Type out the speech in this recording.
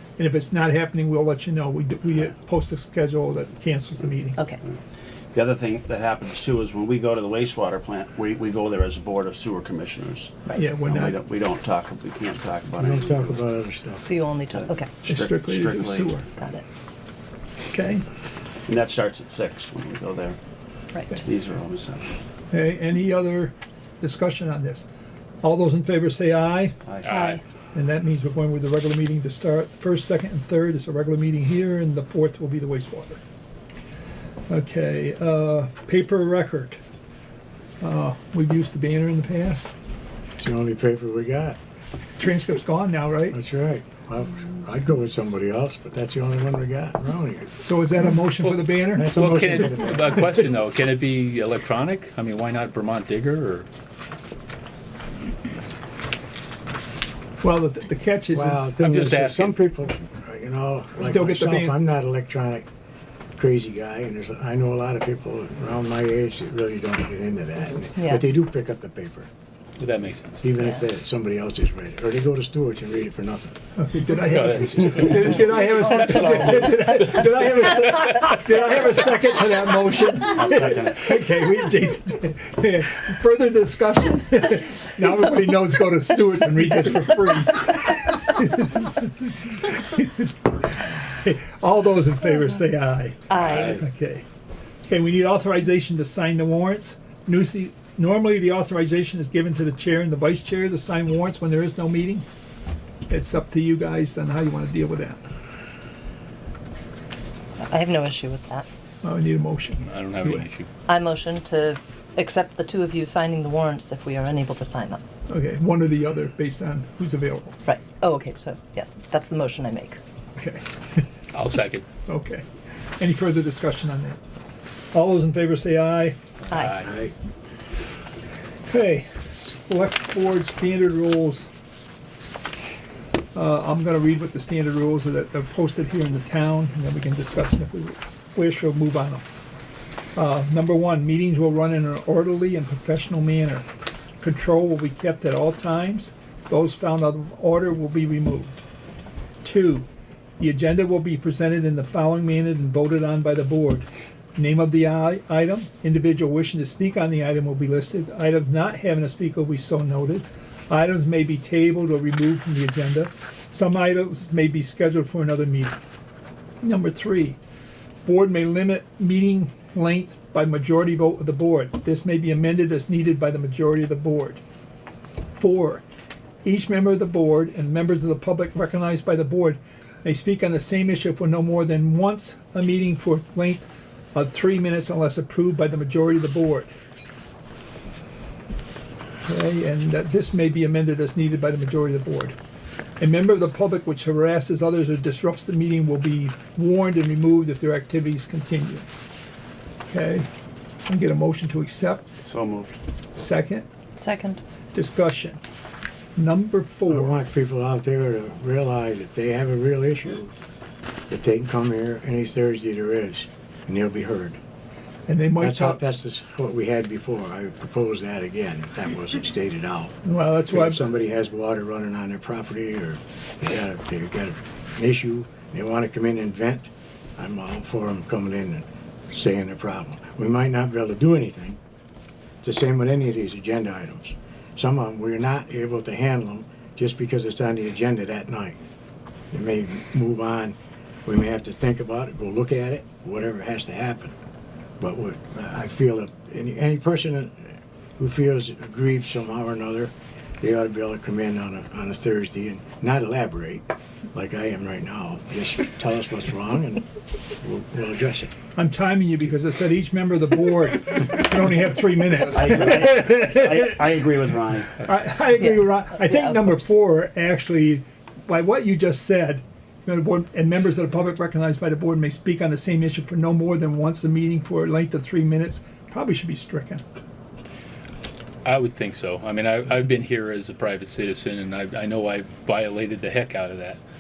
And if it's not happening, we'll let you know. We, do- we uh, post a schedule that cancels the meeting. Okay, The other thing that happens too is when we go to the wastewater plant, we, we go there as a board of sewer commissioners. Yeah, right. we're And we not don't, we don't talk, we can't talk about We don't anything. talk about other stuff. So you only took, okay, Strict- strictly to do strictly. sewer, got it, okay? And that starts at six when we go there. right. These are always, uh, Okay, any other discussion on this? All those in favor say aye, I- Aye. and that means we're going with the regular meeting to start. First, second, and third is a regular meeting here, and the fourth will be the wastewater. Okay, uh, paper record. Uh, we've used the banner in the past. It's the only paper we got. Transcript's gone now, right? That's right. I- I'd go with somebody else, but that's the only one we got around here. So is that a motion for the banner? That's a Well, motion can to the it, a question though, can it be electronic? I mean, why not Vermont Digger or? Well, the, the catch is, Wow, is thing I'm is, just that some asking. people, uh, you know, like Still get the myself, ban- I'm not an electronic crazy guy, and there's, I know a lot of people around my age that really don't get into that. and- Yeah. But they do pick up the paper, Would that make sense? even if that- somebody else has read it, or they go to Stewart's and read it for nothing. okay, did I have, a- did did I have a second? Did I have a, se- did I have a second to that motion? I'll second it. Okay, we, Jason, further discussion? Now everybody knows, go to Stewart's and read this for free. All those in favor say aye. Aye, Okay. Okay, we need authorization to sign the warrants. Nusi- Normally, the authorization is given to the chair and the vice chair to sign warrants when there is no meeting. It's up to you guys on how you want to deal with that. I have no issue with that. I need a motion. I don't have any issue. I motion to accept the two of you signing the warrants if we are unable to sign them. Okay, one or the other, based on who's available. Right, oh, okay, so, yes, that's the motion I make. Okay, I'll second. okay. Any further discussion on that? All those in favor say aye. Aye, I, Okay, select board standard rules. Uh, I'm gonna read what the standard rules are that are posted here in the town, and then we can discuss them if we wish or move on them. Uh, number one, meetings will run in an orderly and professional manner. Control will be kept at all times. Those found out of order will be removed. Two, the agenda will be presented in the following manner and voted on by the board. Name of the i- item, individual wishing to speak on the item will be listed. Items not having a speaker will be so noted. Items may be tabled or removed from the agenda. Some items may be scheduled for another meeting. Number three, board may limit meeting length by majority vote of the board. This may be amended as needed by the majority of the board. Four, each member of the board and members of the public recognized by the board may speak on the same issue for no more than once a meeting for length of three minutes unless approved by the majority of the board. Okay, and that this may be amended as needed by the majority of the board. A member of the public which harasses others or disrupts the meeting will be warned and removed if their activities continue. Okay, and get a motion to accept. So moved. Second, second. discussion. Number I four. want people out there to realize if they have a real issue, that they can come here any Thursday there is, and they'll be heard. And they might That's how, talk, that's just what we had before. I propose that again, if that wasn't stated out. well, that's why, If somebody has water running on their property, or they got, a- they got an issue, they wanna come in and vent, I'm all for them coming in and saying their problem. We might not be able to do anything. It's the same with any of these agenda items. Some of them, we're not able to handle them just because it's on the agenda that night. It may move on, we may have to think about it, go look at it, whatever has to happen. But what, I feel that any, any person that- who feels aggrieved somehow or another, they ought to be able to come in on a, on a Thursday and not elaborate like I am right now. Just tell us what's wrong and we'll, we'll address it. I'm timing you because I said each member of the board can only have three minutes. I, I, I, I agree with Ronnie. I agree, with Ron. I Yeah, think of number course. four, actually, by what you just said, you know, the board, and members of the public recognized by the board may speak on the same issue for no more than once a meeting for a length of three minutes, probably should be stricken. I would think so. I mean, I, I've been here as a private citizen and I, I know I violated the heck out of that.